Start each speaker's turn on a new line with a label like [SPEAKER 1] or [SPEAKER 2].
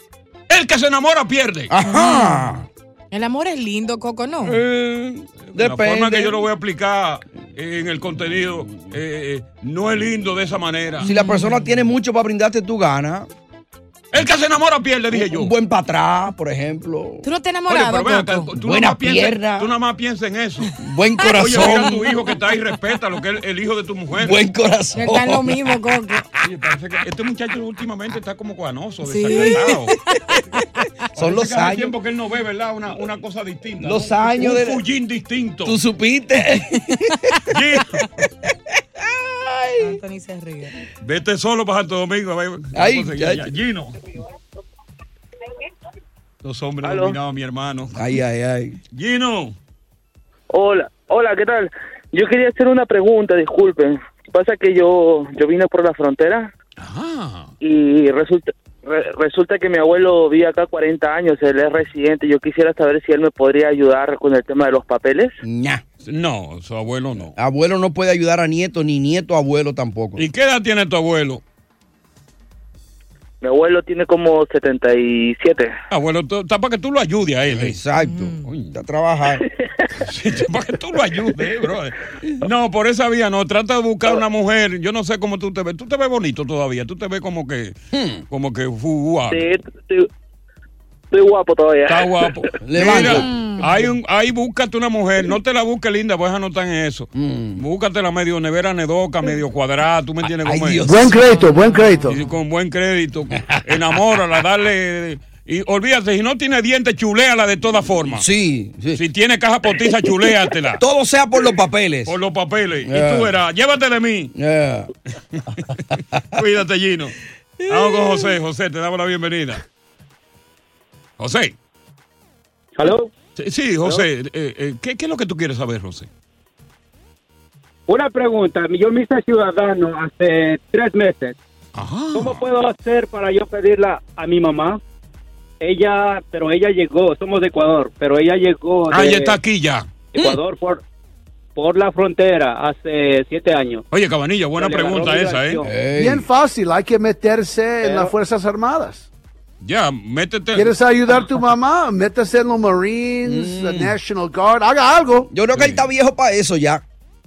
[SPEAKER 1] El que se enamora pierde.
[SPEAKER 2] El amor es lindo, Coco, ¿no?
[SPEAKER 1] De La forma que yo lo voy a aplicar eh, en el contenido eh, eh, no es lindo de esa manera. Mm.
[SPEAKER 3] Si la persona tiene mucho para brindarte, tú ganas.
[SPEAKER 1] El que se enamora pierde, dije yo.
[SPEAKER 3] Un buen para atrás, por ejemplo.
[SPEAKER 2] ¿Tú no te
[SPEAKER 1] Oye,
[SPEAKER 2] enamorado,
[SPEAKER 1] pero ven acá,
[SPEAKER 2] Coco?
[SPEAKER 1] tú
[SPEAKER 3] Buena
[SPEAKER 1] nada más piensa-
[SPEAKER 3] pierna.
[SPEAKER 1] Tú nada más piensas en eso.
[SPEAKER 3] Buen
[SPEAKER 1] Oye, mira a tu
[SPEAKER 3] corazón.
[SPEAKER 1] hijo que está ahí, respeta lo que es el hijo de tu mujer.
[SPEAKER 3] Buen
[SPEAKER 2] Ya
[SPEAKER 3] corazón.
[SPEAKER 2] están lo mismo, Coco.
[SPEAKER 1] Oye, parece que este muchacho últimamente está como guanoso,
[SPEAKER 2] Sí.
[SPEAKER 1] desacatado.
[SPEAKER 3] Son los
[SPEAKER 1] años.
[SPEAKER 3] años.
[SPEAKER 1] tiempo que él no ve, ¿verdad? Una, una cosa distinta.
[SPEAKER 3] Los
[SPEAKER 1] ¿no?
[SPEAKER 3] años
[SPEAKER 1] Un
[SPEAKER 3] de-
[SPEAKER 1] fullín distinto.
[SPEAKER 3] Tú supiste.
[SPEAKER 2] Anthony se ríe.
[SPEAKER 1] Vete solo para Santo Domingo. a ver,
[SPEAKER 3] Ay,
[SPEAKER 1] conseguí
[SPEAKER 3] ay.
[SPEAKER 1] allá. Gino. Los hombres
[SPEAKER 4] Aló.
[SPEAKER 1] dominados, mi hermano.
[SPEAKER 3] Ay, ay, ay.
[SPEAKER 1] Gino.
[SPEAKER 4] Hola, hola, ¿qué tal? Yo quería hacer una pregunta, disculpen. Pasa que yo, yo vine por la frontera
[SPEAKER 1] Ajá.
[SPEAKER 4] y resulta, re- resulta que mi abuelo vive acá 40 años, él es residente. Yo quisiera saber si él me podría ayudar con el tema de los papeles.
[SPEAKER 3] Ña.
[SPEAKER 1] No, su abuelo no.
[SPEAKER 3] Abuelo no puede ayudar a nieto, ni nieto a abuelo tampoco.
[SPEAKER 1] ¿Y qué edad tiene tu abuelo?
[SPEAKER 4] Mi abuelo tiene como 77.
[SPEAKER 1] Abuelo, Ah, tú- está para que tú lo ayudes a él. ¿eh?
[SPEAKER 3] Exacto. Está trabajando.
[SPEAKER 1] Sí, está para que tú lo ayudes, eh, brother. No, por esa vía no. Trata de buscar una mujer. Yo no sé cómo tú te ves. Tú te ves bonito todavía. Tú te ves como que.
[SPEAKER 3] Hmm.
[SPEAKER 1] Como que. fugua.
[SPEAKER 4] Sí, estoy, estoy guapo todavía.
[SPEAKER 1] Está guapo.
[SPEAKER 3] Levanta.
[SPEAKER 1] Mira, hay un, ahí búscate una mujer, no te la busques linda, pues no tan en eso. Búscatela medio nevera nedoca, medio cuadrada, tú me entiendes
[SPEAKER 3] Hmm. Ay,
[SPEAKER 1] cómo es.
[SPEAKER 3] Dios.
[SPEAKER 5] Buen crédito, buen crédito.
[SPEAKER 1] Y con buen crédito, enamórala, dale. Y olvídate, si no tiene dientes, chuléala de todas formas.
[SPEAKER 3] Sí, sí.
[SPEAKER 1] Si tiene caja potiza, chuléatela.
[SPEAKER 3] Todo sea por los papeles. Eh.
[SPEAKER 1] Por los papeles. Y
[SPEAKER 3] Yeah.
[SPEAKER 1] tú verás, llévate de mí.
[SPEAKER 3] Yeah.
[SPEAKER 1] Cuídate, Gino. Vamos con
[SPEAKER 3] Eh.
[SPEAKER 1] José. José, te damos la bienvenida. José.
[SPEAKER 6] ¿Aló?
[SPEAKER 1] Sí, Sí, José. eh, eh, ¿qué- ¿Qué es lo que tú quieres saber, José?
[SPEAKER 6] Una pregunta, yo me hice ciudadano hace tres meses.
[SPEAKER 1] Ajá.
[SPEAKER 6] ¿Cómo puedo hacer para yo pedirla a mi mamá? Ella, pero ella llegó, somos de Ecuador, pero ella llegó
[SPEAKER 1] Ah,
[SPEAKER 6] de
[SPEAKER 1] ya está aquí ya.
[SPEAKER 6] Ecuador por, por la frontera hace siete años.
[SPEAKER 1] Oye, Cabanilla, buena
[SPEAKER 6] Dale,
[SPEAKER 1] pregunta
[SPEAKER 6] agarró
[SPEAKER 1] esa, ¿eh?
[SPEAKER 6] migración.
[SPEAKER 3] Ey.
[SPEAKER 5] Bien fácil, hay que meterse en
[SPEAKER 6] Pero-
[SPEAKER 5] las Fuerzas Armadas.
[SPEAKER 1] Ya, métete.
[SPEAKER 5] ¿Quieres ayudar a tu mamá? Métese en los Marines, the National Guard, haga algo.
[SPEAKER 3] Mm. Yo creo que él está viejo para eso ya.